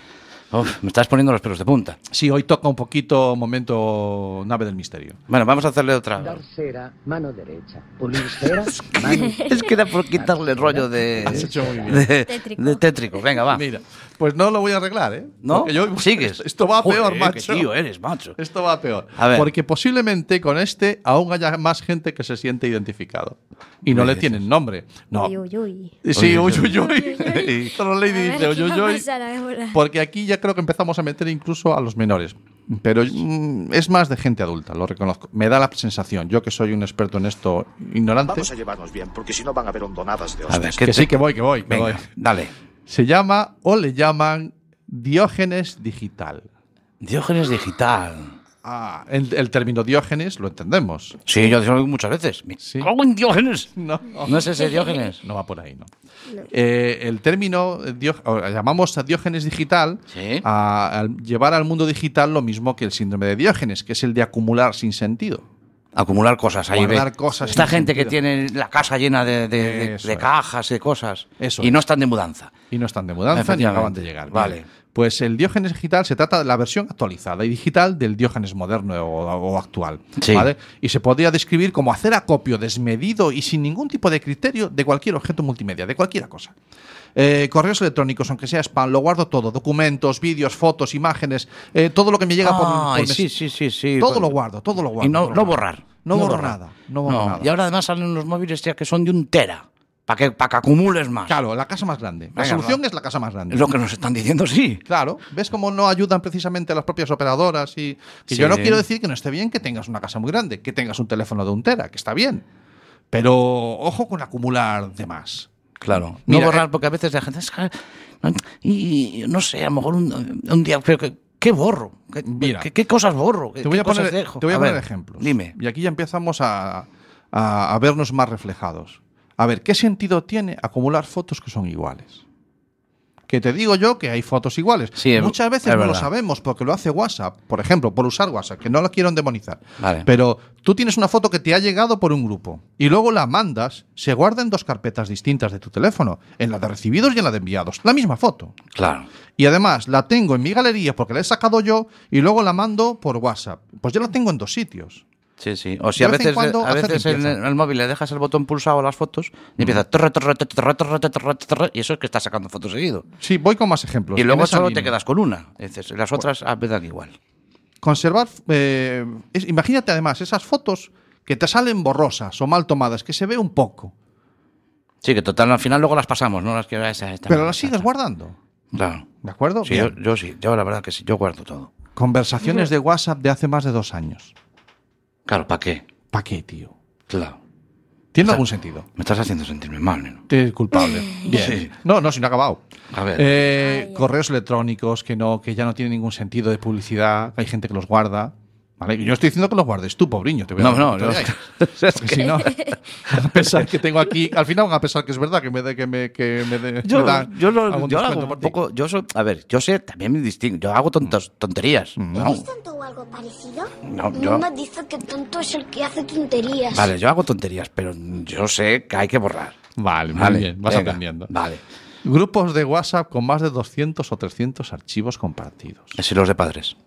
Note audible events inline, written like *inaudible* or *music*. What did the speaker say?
Uf, me estás poniendo los pelos de punta. Sí, hoy toca un poquito momento nave del misterio. Bueno, vamos a hacerle otra. cera, mano derecha. Pulir *laughs* cera, mano Es que era por quitarle el rollo de, Has hecho muy bien. de- Tétrico. de tétrico. Venga, va. Mira, pues no lo voy a arreglar, ¿eh? ¿No? Porque yo- ¿Sigues? Esto, esto va a Joder, peor, qué macho. tío eres, macho. Esto va a peor. A ver. Porque posiblemente con este aún haya más gente que se siente identificado. Y no Me le dices. tienen nombre. No. Uy, uy, uy. Sí, Uy, uy, uy, uy, uy. Solo Lady A dice, ver, ¿qué uy, va uy, a uy. pasar ahora? Porque aquí ya creo que empezamos a meter incluso a los menores. Pero mm, es más de gente adulta, lo reconozco. Me da la sensación, yo que soy un experto en esto, ignorante, Vamos a llevarnos bien, porque si no van a haber hondonadas de A hostias. ver, ¿qué que te- sí, que voy, que voy, que voy. Venga, dale. Se llama o le llaman Diógenes Digital. Diógenes digital. Ah, el, el término Diógenes lo entendemos. Sí, yo lo digo muchas veces. Me Sí. Oh. cago en Diógenes. No, No es ese Diógenes. no va por ahí, ¿no? Eh, el término, eh, Dió- o llamamos a Diógenes digital Sí. a, al llevar al mundo digital lo mismo que el síndrome de Diógenes, que es el de acumular sin sentido. Acumular cosas ahí. Guardar ve. cosas Esta sin gente que sentido. tiene la casa llena de, de- de- de Eso es. cajas, de cosas. Eso y es. no están de mudanza. Y no están de mudanza ni Efectivamente. acaban de llegar. Vale. Bien. Pues el Diógenes digital se trata de la versión actualizada y digital del Diógenes moderno o, o actual. Sí. ¿vale? Y se podría describir como hacer acopio desmedido y sin ningún tipo de criterio de cualquier objeto multimedia, de cualquier cosa. Eh, correos electrónicos, aunque sea spam, lo guardo todo: documentos, vídeos, fotos, imágenes, eh, todo lo que me llega por- por, Ay, mes- sí, sí, sí, sí. Todo Pues- lo guardo, todo lo guardo. Y no, todo lo no guardo. borrar. No, borro nada. No borro nada. Y ahora además salen los móviles ya que son de un tera. Para que, para que acumules más. Claro, la casa más grande. La Venga, solución va. es la casa más grande. Es lo que nos están diciendo, sí. Claro, ves cómo no ayudan precisamente a las propias operadoras y que Sí. yo no quiero decir que no esté bien que tengas una casa muy grande, que tengas un teléfono de un tera, que está bien, pero ojo con acumular de más. Claro. No Mira, borrar, eh, porque a veces la gente. es que- Y y no sé, a lo mejor un, un día. Pero que, ¿Qué borro? ¿Qué, Mira. qué- qué cosas borro? ¿Qué, Te voy a qué cosas poner, dejo? te voy a ver, poner ejemplos. Dime. Y aquí ya empezamos a, a- a vernos más reflejados. A ver, ¿qué sentido tiene acumular fotos que son iguales? Que te digo yo que hay fotos iguales. Sí, es- Muchas veces es no lo verdad. sabemos porque lo hace WhatsApp, por ejemplo, por usar WhatsApp, que no lo quiero demonizar. Pero tú tienes una foto que te ha llegado por un grupo y luego la mandas, se guarda en dos carpetas distintas de tu teléfono, en la de recibidos y en la de enviados. La misma foto. Claro. Y además la tengo en mi galería porque la he sacado yo y luego la mando por WhatsApp. Pues yo la tengo en dos sitios. Sí, sí. O si De a vez en veces, cuando a hacer veces en limpieza. el, al móvil le dejas el botón pulsado a las fotos y empieza torre, torre, torre, torre, torre, torre, torre, y eso es que estás sacando fotos seguido. Sí, voy con más ejemplos. Y En luego esa solo línea. te quedas con una. Dices, las otras ah, me dan igual. Conservar. eh, es- imagínate además esas fotos que te salen borrosas o mal tomadas, que se ve un poco, Sí, que total, al final luego las pasamos, ¿no? Las que "Ah, esa, esta, pero las sigues guardando. Claro. ¿De acuerdo? Sí, yo, Bien. yo sí, yo la verdad que sí, yo guardo todo. Conversaciones de WhatsApp de hace más de dos años. Claro, ¿para qué? ¿Para qué, tío? Claro. ¿Tiene algún sentido? Me estás haciendo sentirme mal, ¿no? Es *laughs* culpable. Bien. Sí. No, no, si no ha acabado. A ver. Eh, correos electrónicos que no, que ya no tienen ningún sentido de publicidad, que hay gente que los guarda. ¿vale? Y Yo estoy diciendo que los guardes tú, pobriño. Te voy a No, dar no, una no. tutoría ahí. Porque si *laughs* no, van a pensar que tengo aquí. Al final van a pensar que es verdad que me de, que me, que me de- Yo, me dan yo lo- algún yo descuento hago un por ti. poco, yo soy, a ver, yo sé, también me distingo, yo hago tontas, tonterías. ¿no? tonto o algo parecido? No, Mi yo- mamá dice que tonto es el que hace tonterías. Vale, yo hago tonterías, pero yo sé que hay que borrar. Vale, muy bien, vas aprendiendo. Vale. Grupos de WhatsApp con más de 200 o 300 archivos compartidos. Sí, los de padres.